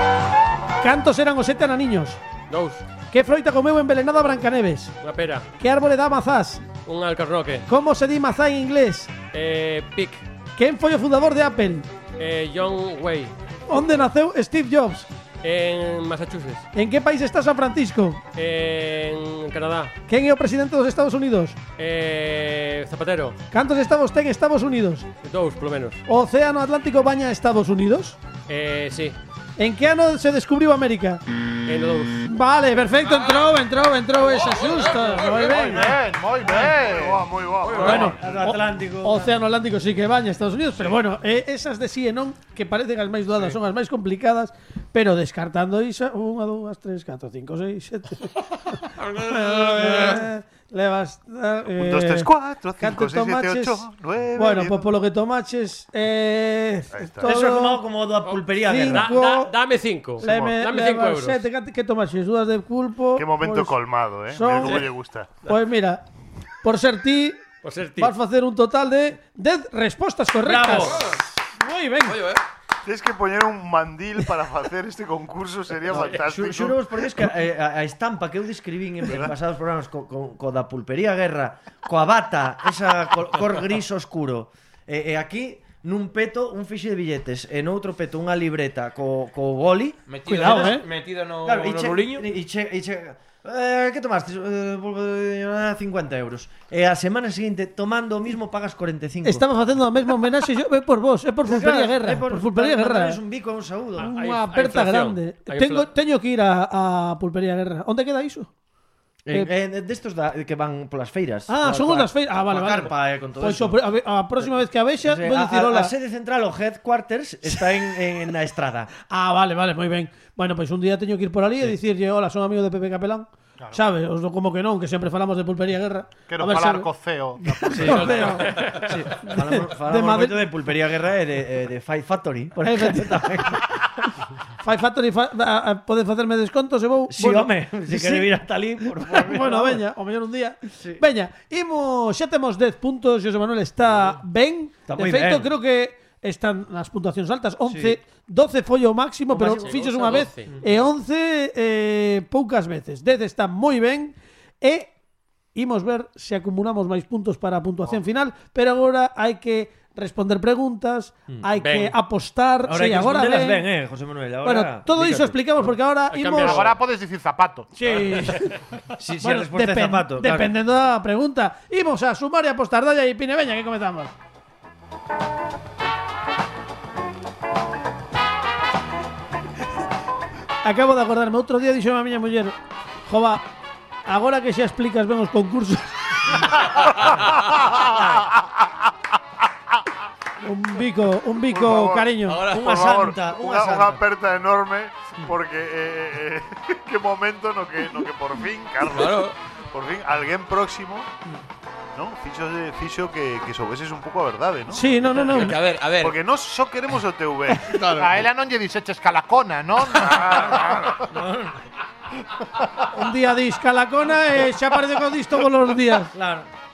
Cantos eran os sete ananiños? Dous, Que froita comeu envenenada Brancaneves? unha pera, Que árbore dá mazás? un alcarnoque, Como se di mazá en inglés? eh, pic, Quen foi o fundador de Apple? eh, John Way, Onde naceu Steve Jobs? en Massachusetts, En que país está San Francisco? en Canadá, Quen é o presidente dos Estados Unidos? eh, Zapatero, Cantos estados ten Estados Unidos? dous, polo menos. O Océano Atlántico baña Estados Unidos? Eh, sí, En que ano se descubriu América? en o dous. Vale, perfecto, entrou, entrou, entrou esa xusta. Moi ben. Bien, moi ben. Boa, moi boa. moi Bueno, O Atlántico. o Océano Atlántico sí que baña Estados Unidos, pero bueno, eh, esas de sí e non que parecen as máis dudadas, son as máis complicadas, pero descartando isa, unha, dúas, tres, catro, cinco, seis, sete. Levas eh, Un, dos, tres, cuatro, canto cinco, seis, siete, tomaches. ocho, nueve, Bueno, diez. pues por lo que tomaches eh, está. todo- Eso é como, como do a pulpería Sí. guerra. Da, da, dame cinco, Le- dame le- cinco le- euros. sete, ¿qué- ¿Qué tomaches? ¿Dudas de culpo? Qué momento pues, colmado, eh. son- Mira cómo le gusta. Pues mira, por ser ti, Por ser ti. vas a hacer un total de 10 respuestas correctas. Bravo. Muy bien. Oye, eh. Tienes que poner un mandil para hacer este concurso, sería eh, fantástico. Xuro vos por Dios que eh, a, a estampa que eu describín en, en pasados programas co, co, co da pulpería guerra, coa bata, esa col, cor gris oscuro. E, e aquí nun peto un fixe de billetes, e noutro peto unha libreta co, co boli. Metido, Cuidado, no, eh. Metido no, Claro, e no che, ruliño. e che, e che, eh, que tomaste? Eh, volvo de- ah, 50 euros. E a semana seguinte, tomando o mismo, pagas 45. Estamos haciendo la misma homenaje yo, é por vos, es por Fulpería Claro, Guerra. é por, Fulpería para Guerra. eh. mandarles un bico e un saúdo. Ah, Hay- Una hay aperta inflación, grande. hay Tengo, inflación. teño que ir a, a Pulpería Guerra. ¿Dónde queda eso? Eh, eh, destos da, que van polas feiras. Ah, Coa- son coa- unas feiras. Ah, coa vale, vale. carpa e con todo Pois eso. o pre- a, ve- a próxima vez que a vexa, O sea, vou a, dicir a- hola. a sede central o headquarters está en, en na estrada. Ah, vale, vale, moi ben. Bueno, pois un día teño que ir por ali e dicirlle, "Hola, son amigo de Pepe Capelán." Sabe, os do como que non, que sempre falamos de pulpería e guerra. A Quero ver, falar sabe. co CEO. Correo. Sí, falamos, falamos De de Madrid- moito de Pulpería Guerra e de, e de Fight Factory. Por exemplo, tamén. Fai Factory fa, a, a, pode facerme descontos e vou. Si, sí, home, se quere vir ata ali, por favor. bueno, vamos. veña, o mellor un día. Veña, imos, xa temos 10 puntos, José Manuel está ben. Está de moi feito, ben. creo que están nas puntuacións altas, 11, 12 foi o máximo, O pero máximo, fiches chegou unha a vez 12. e 11 eh, poucas veces. 10 está moi ben e imos ver se acumulamos máis puntos para a puntuación final, pero agora hai que responder preguntas, hai que ben. apostar, Ahora sí, hai que agora respondelas ben. ben, eh, José Manuel. Ahora, Bueno, todo Fíjate. iso explicamos porque ahora Hai imos cambiado Agora podes dicir zapato. Sí. Si, si Bueno, a resposta é depen- zapato. claro. Dependiendo de la pregunta. Imos a sumar y apostar. Dalla y Pine, veña, que comenzamos. Acabo de acordarme. Otro día dixome a miña muller Jova, agora que xa explicas ben os concursos... Ah, un bico, un bico, Por favor, cariño. ahora- Unha Por favor, santa, unha una, santa. una aperta enorme, porque eh, eh, eh, qué momento no que, no que por fin, Carlos, Claro. por fin alguien próximo, ¿no? Ficho, de, ficho que, que soubeses un pouco a verdade, ¿no? Sí, no, no, no. Porque, a ver, a ver. Porque no só queremos o TV. A ela non lle dixeches calacona, non? Ah, Un día dis calacona e xa parece que o dis todos os días. Claro.